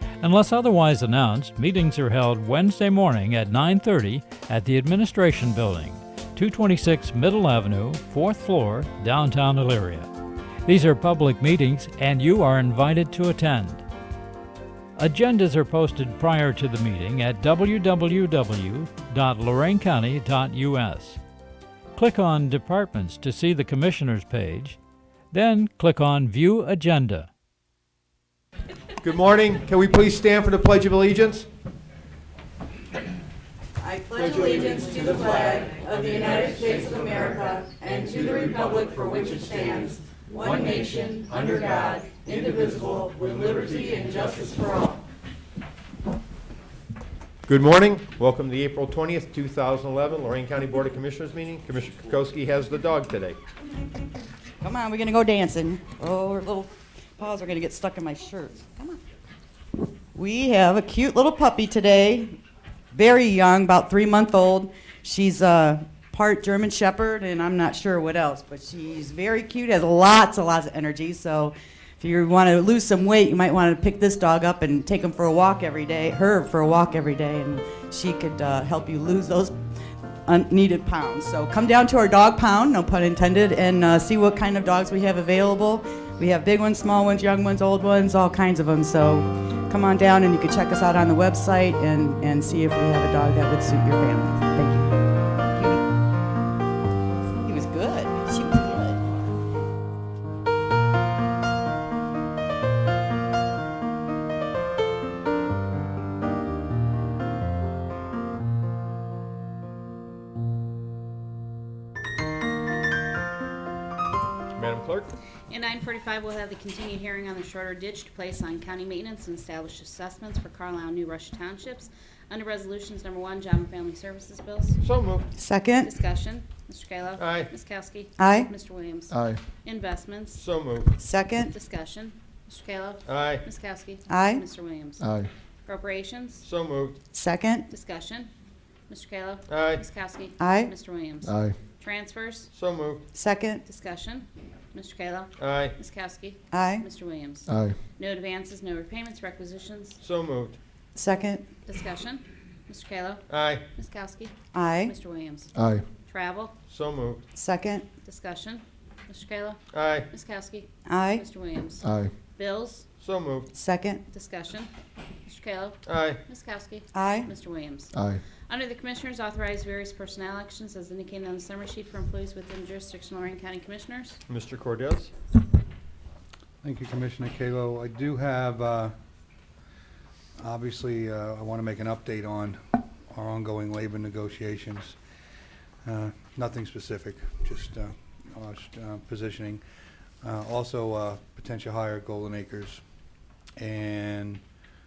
Unless otherwise announced, meetings are held Wednesday morning at 9:30 at the Administration Building, 226 Middle Avenue, 4th floor, downtown Elyria. These are public meetings and you are invited to attend. Agendas are posted prior to the meeting at www.loraincounty.us. Click on Departments to see the Commissioners page, then click on View Agenda. Good morning. Can we please stand for the Pledge of Allegiance? Good morning. Welcome to the April 20th, 2011 Lorraine County Board of Commissioners meeting. Commissioner Kokoski has the dog today. Come on, we're gonna go dancing. Oh, her little paws are gonna get stuck in my shirt. Come on. We have a cute little puppy today, very young, about three month old. She's a part German Shepherd, and I'm not sure what else, but she's very cute, has lots and lots of energy. So if you want to lose some weight, you might want to pick this dog up and take him for a walk every day, her for a walk every day, and she could uh, help you lose those unneeded pounds. So come down to our dog pound, no pun intended, and uh, see what kind of dogs we have available. We have big ones, small ones, young ones, old ones, all kinds of them. So come on down and you can check us out on the website and, and see if we have a dog that would suit your family. Thank you. Cutie. He was good. She was good. Madam Clerk? At nine forty-five, we'll have the continued hearing on the shorter ditch to place on county maintenance and establish assessments for Carlisle and New Russia Townships. Under Resolutions Number One, Job and Family Services Bills. So moved. Second. Discussion, Mr. Kayla. Aye. Ms. Kowski. Aye. Mr. Williams. Aye, Investments, So moved. Second. discussion, Mr. Kayla. Aye. Ms. Kowski. Aye. Mr. Williams. aye, Appropriations, So moved. Second. discussion, Mr. Kayla. Aye. Ms. Kowski. Aye. Mr. Williams. aye, Transfers, So moved. Second. discussion, Mr. Kayla. Aye. Ms. Kowski. Aye. Mr. Williams. aye, No advances, no repayments, requisitions, So moved. Second. Discussion. Mr. Kayla. Aye. Ms. Kowski. Aye. Mr. Williams. aye, Travel. So moved. Second. Discussion. Mr. Kayla. Aye. Ms. Kowski. Aye. Mr. Williams. aye, Bills. So moved. Second. Discussion. Mr. Kayla. Aye. Ms. Kowski. Aye. Mr. Williams. aye, Under the Commissioners, authorize various personnel actions as indicated on the summary sheet for employees within jurisdiction of Lorraine County Commissioners. Mr. Cordez? Thank you, Commissioner Kalo. I do have, uh, obviously, uh, I want to make an update on our ongoing labor negotiations. Uh, Nothing specific, just uh, uh, st- uh, positioning. Uh, Also, uh, potential hire at Golden Acres and